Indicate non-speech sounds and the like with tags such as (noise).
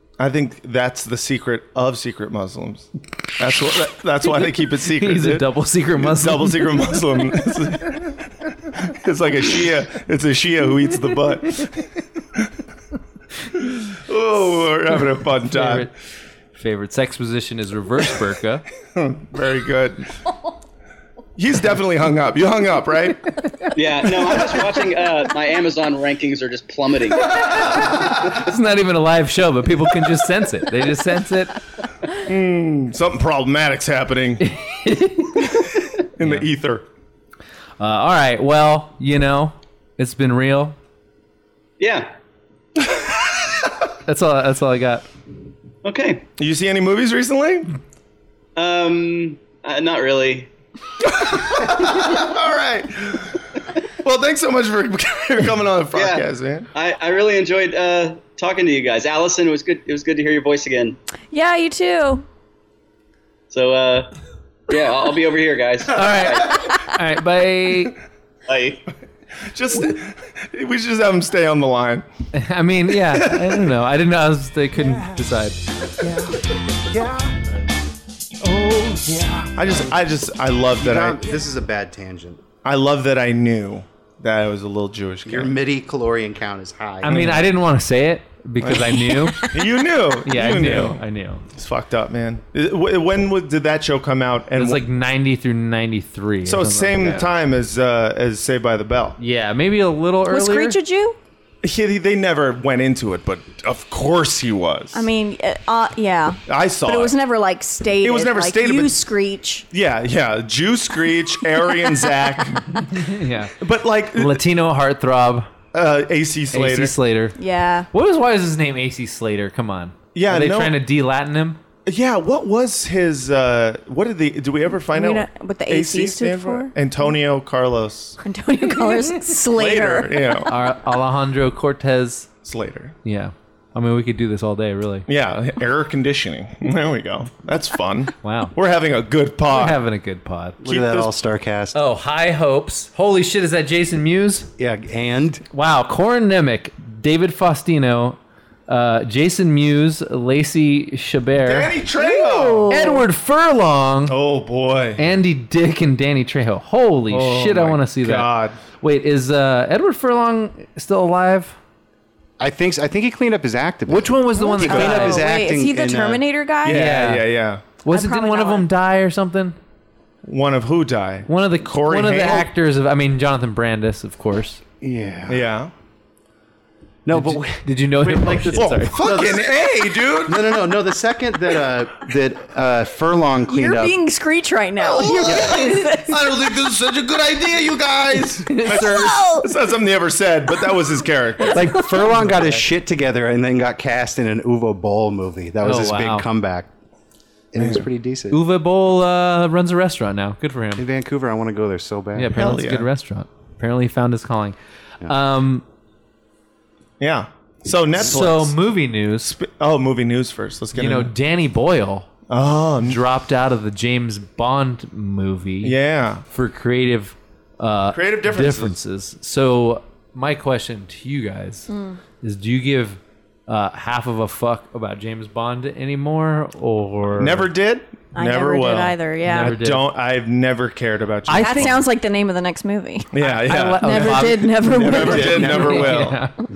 I think that's the secret of secret Muslims. That's what. that- that's why they keep it secret. He's a dude. double secret Muslim. Double secret Muslim. It's like- it's like a Shia. It's a Shia who eats the butt. oh, we're having a fun time. favorite, Uh, favorite sex position is reverse burqa. (laughs) Very good. He's definitely hung up. You hung up, right? yeah. No, I'm just watching. Uh, my Amazon rankings are just plummeting. it's not even a live show, but people can just sense it. They just sense it. Something (laughs) problematic's happening in the ether. Uh, all right. Well, you know, it's been real. Yeah. That's all. That's all I got. Okay. You see any movies recently? Um, uh, not really. All right. Well, thanks so much for (laughs) coming on the Yeah. podcast, man. I, I really enjoyed uh, talking to you guys. Allison, it was good. It was good to hear your voice again. Yeah, you too. So, uh, yeah, I'll, I'll be over here, guys. All right. All right. Bye. Bye. Just we should just have him stay on the line. I mean, yeah. I don't know. I didn't know. I was, they couldn't decide. I just, I just, I love that. Um, I, this is a bad tangent. I love that I knew that I was a little Jewish Your kid. MIDI calorian count is high. I mean, I didn't want to say it because I (laughs) knew. You knew. (laughs) Yeah, you I knew. I knew. It's fucked up, man. It- wh- When was- did that show come out? And It was like 90 through 93. or so something same like that. time as uh, as Saved by the Bell. Yeah, maybe a little earlier. Was Screech a Jew? He, they never went into it, but of course he was. I mean, uh, uh, yeah. I saw But it was it. never like stated. never like, stated, You but- Screech. Yeah, yeah. Jew Screech, (laughs) Aryan Zach, (laughs) yeah. but like Latino heartthrob, uh, AC Slater. AC Slater. Yeah. (laughs) What was why is his name AC Slater? Come on. Yeah, Are they no- trying to de-Latin him? yeah, what was his? Uh, what did the? Do we ever find We out don't- what the AC stood stand for? Antonio Carlos Antonio Colors Slater. Slater. (laughs) You know, Ar- Alejandro Cortez. Slater. Yeah. I mean, we could do this all day, really. Yeah, air conditioning. There we go. That's fun. (laughs) Wow. We're having a good We're pod. having a good pod. Look at that this- all star cast. Oh, high hopes. Holy shit, is that Jason Mewes? Yeah, and Wow, Corin Nemec, David Faustino, uh, Jason Mewes, Lacey Chabert, Danny Oh. Trejo. Oh. Edward Furlong, Oh boy. Andy Dick, and Danny Trejo. Holy Oh shit, my I want to see God. that. Wait, is uh, Edward Furlong still alive? I think so. I think he cleaned up his act a bit. Which one was the one that He cleaned died? up his Oh, act. wait, is acting he the in, uh, Terminator guy? Yeah, Yeah. yeah, yeah. Was it didn't I probably one of know them it. die or something? One of who die? One of the Corey one of the Haim? actors of I mean Jonathan Brandis, of course. Yeah. Yeah. No, but we- Did you know him? Like this- Oh, fucking a, dude. no, no, no, no. The second that uh, that uh, Furlong cleaned You're up. being Screech right (laughs) now. I don't think this is such a good idea, you (laughs) guys. No! That's not something he ever said, but that was his character. like (laughs) Furlong got his shit together and then got cast in an Uvo Boll movie. That was Oh, his wow. big comeback, and it was pretty decent. Uwe Boll uh, runs a restaurant now. Good for In him. Vancouver, I want to go there so bad. Yeah, apparently Hell it's yeah. a good restaurant. Apparently he found his calling. Um, Yeah. so So Netflix. movie news. oh, movie news first. Let's get You know, into- Danny Boyle Oh n- dropped out of the James Bond movie yeah. for creative uh, Creative differences. differences. So my question to you guys Hmm. is: Do you give uh, half of a fuck about James Bond anymore, or Never did. I never, will. did either. Yeah. I Never did. don't. I've never cared about you. I That think- sounds like the name of the next movie. yeah, yeah. I li- Never Bob- did, never, never will. did, never will.